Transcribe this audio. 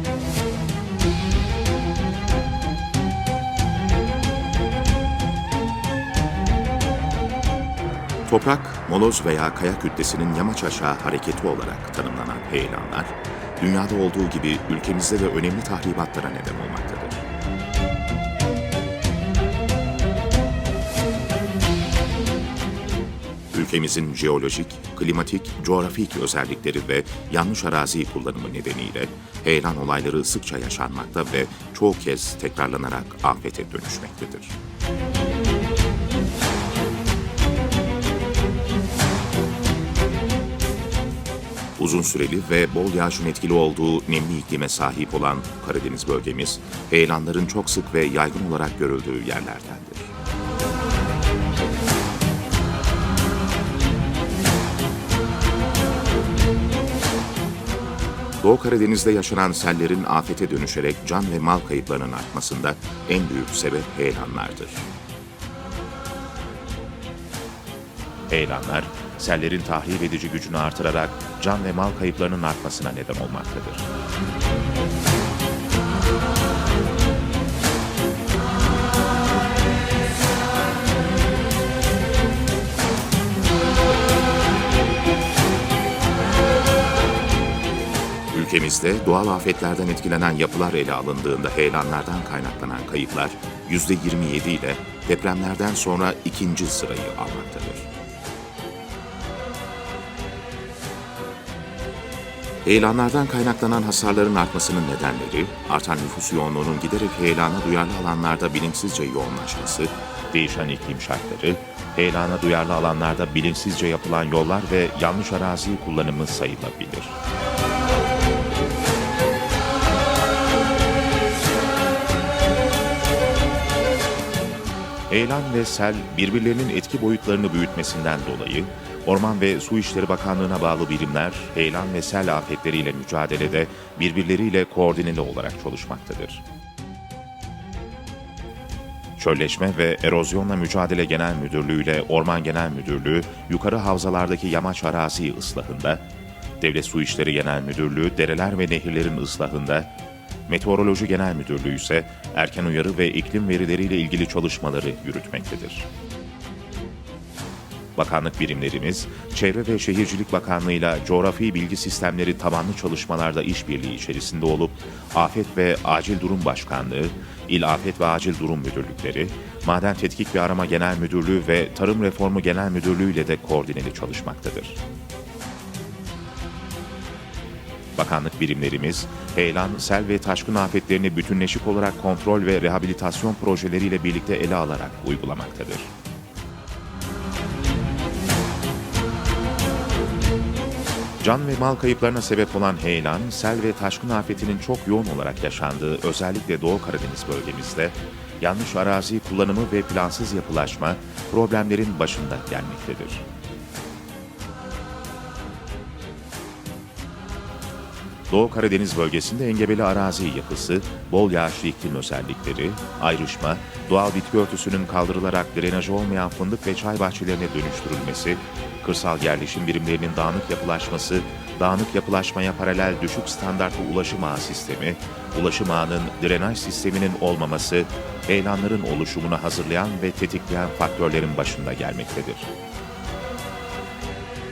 Toprak, moloz veya kaya kütlesinin yamaç aşağı hareketi olarak tanımlanan heyelanlar, dünyada olduğu gibi ülkemizde de önemli tahribatlara neden olmaktadır. Ülkemizin jeolojik, klimatik, coğrafik özellikleri ve yanlış arazi kullanımı nedeniyle heyelan olayları sıkça yaşanmakta ve çoğu kez tekrarlanarak afete dönüşmektedir. Uzun süreli ve bol yağışın etkili olduğu nemli iklime sahip olan Karadeniz bölgemiz, heyelanların çok sık ve yaygın olarak görüldüğü yerlerdendir. Doğu Karadeniz'de yaşanan sellerin afete dönüşerek can ve mal kayıplarının artmasında en büyük sebep heyelanlardır. Heyelanlar, sellerin tahrip edici gücünü artırarak can ve mal kayıplarının artmasına neden olmaktadır. Ülkemizde doğal afetlerden etkilenen yapılar ele alındığında heyelanlardan kaynaklanan kayıplar %27 ile depremlerden sonra ikinci sırayı almaktadır. Heyelanlardan kaynaklanan hasarların artmasının nedenleri, artan nüfus yoğunluğunun giderek heyelana duyarlı alanlarda bilinçsizce yoğunlaşması, değişen iklim şartları, heyelana duyarlı alanlarda bilinçsizce yapılan yollar ve yanlış arazi kullanımı sayılabilir. Heyelan ve sel birbirlerinin etki boyutlarını büyütmesinden dolayı Orman ve Su İşleri Bakanlığı'na bağlı birimler heyelan ve sel afetleriyle mücadelede birbirleriyle koordineli olarak çalışmaktadır. Çölleşme ve Erozyonla Mücadele Genel Müdürlüğü ile Orman Genel Müdürlüğü yukarı havzalardaki yamaç arazi ıslahında, Devlet Su İşleri Genel Müdürlüğü dereler ve nehirlerin ıslahında, Meteoroloji Genel Müdürlüğü ise erken uyarı ve iklim verileriyle ilgili çalışmaları yürütmektedir. Bakanlık birimlerimiz, Çevre ve Şehircilik Bakanlığı'yla coğrafi bilgi sistemleri tabanlı çalışmalarda işbirliği içerisinde olup, Afet ve Acil Durum Başkanlığı, İl Afet ve Acil Durum Müdürlükleri, Maden Tetkik ve Arama Genel Müdürlüğü ve Tarım Reformu Genel Müdürlüğü ile de koordineli çalışmaktadır. Bakanlık birimlerimiz, heyelan, sel ve taşkın afetlerini bütünleşik olarak kontrol ve rehabilitasyon projeleriyle birlikte ele alarak uygulamaktadır. Can ve mal kayıplarına sebep olan heyelan, sel ve taşkın afetinin çok yoğun olarak yaşandığı özellikle Doğu Karadeniz bölgemizde yanlış arazi kullanımı ve plansız yapılaşma problemlerin başında gelmektedir. Doğu Karadeniz bölgesinde engebeli arazi yapısı, bol yağışlı iklim özellikleri, ayrışma, doğal bitki örtüsünün kaldırılarak drenajı olmayan fındık ve çay bahçelerine dönüştürülmesi, kırsal yerleşim birimlerinin dağınık yapılaşması, dağınık yapılaşmaya paralel düşük standartlı ulaşım ağı sistemi, ulaşım ağının drenaj sisteminin olmaması, heyelanların oluşumunu hazırlayan ve tetikleyen faktörlerin başında gelmektedir.